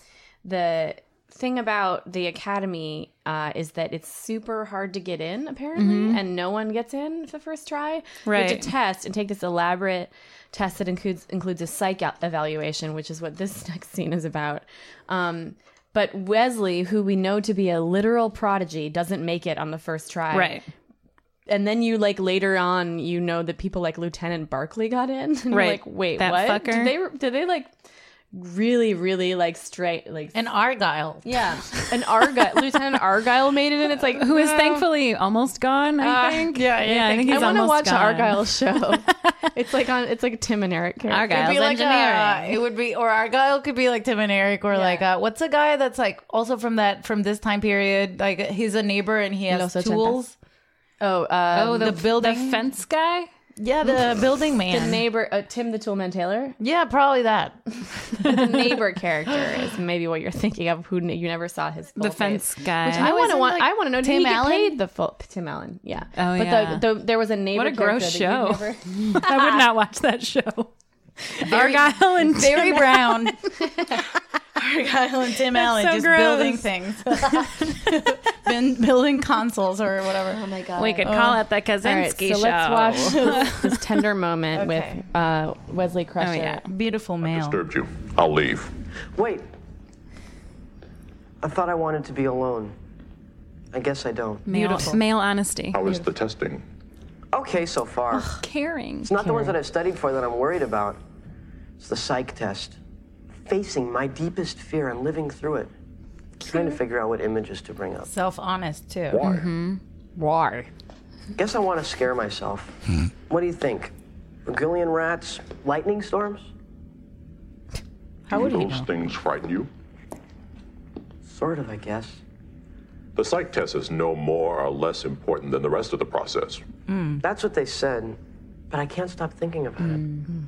the thing about the academy uh, is that it's super hard to get in apparently, and no one gets in the first try. You have Mm-hmm. Right. to test and take this elaborate test that includes includes a psych e- evaluation, which is what this next scene is about. Um, but Wesley, who we know to be a literal prodigy, doesn't make it on the first try right. and then you like later on you know that people like Lieutenant Barkley got in. And you're Right. like, wait, That what? fucker. Did they did they like really, really like straight, like An Argyle. yeah, an Argyle Lieutenant Argyle made it, and it's like Who is thankfully almost gone, I Uh, think. yeah, yeah, yeah, I think he's I want to watch almost gone. Argyle show. it's like on. It's like a Tim and Eric character. It'd It'd be be like uh, engineering. it would be, or Argyle could be like Tim and Eric, or like uh, what's a guy that's like also from that from this time period? Like he's a neighbor and he has Los Ochentas. tools. oh, uh, Oh, the, building the fence guy. Yeah, the building man. the neighbor, uh, Tim the Toolman Taylor. yeah, probably that. The neighbor character is maybe what you're thinking of. Who n- you never saw his full The face. fence Which guy. I want to wasn't, want. like, I want to know. Did Tim he get Allen? paid the full Tim Allen? Yeah. but Oh, yeah. The, the, there was a neighbor. What a gross character that you show. never- I would not watch that show. Argyle and Barry Tim- Brown. Argyle and Tim Allen so just gross. building things. Been building consoles or whatever. Oh my god. We could call it the Kaczynski All right, so show. let's watch this, this tender moment with uh, Wesley Crusher. Oh, yeah. Beautiful male. Disturbed you. I'll leave. Wait. I thought I wanted to be alone. I guess I don't. male, male honesty. How is the testing? Okay, so far. It's Caring. not the ones that I've studied for that I'm worried about. It's the psych test. Facing my deepest fear and living through it. Trying to figure out what images to bring up. Self honest too. Why? Why? Guess I want to scare myself. what do you think? Regulian rats, lightning storms? How would those things frighten you? Sort of, I guess. The psych test is no more or less important than the rest of the process. That's what they said, but I can't stop thinking about it.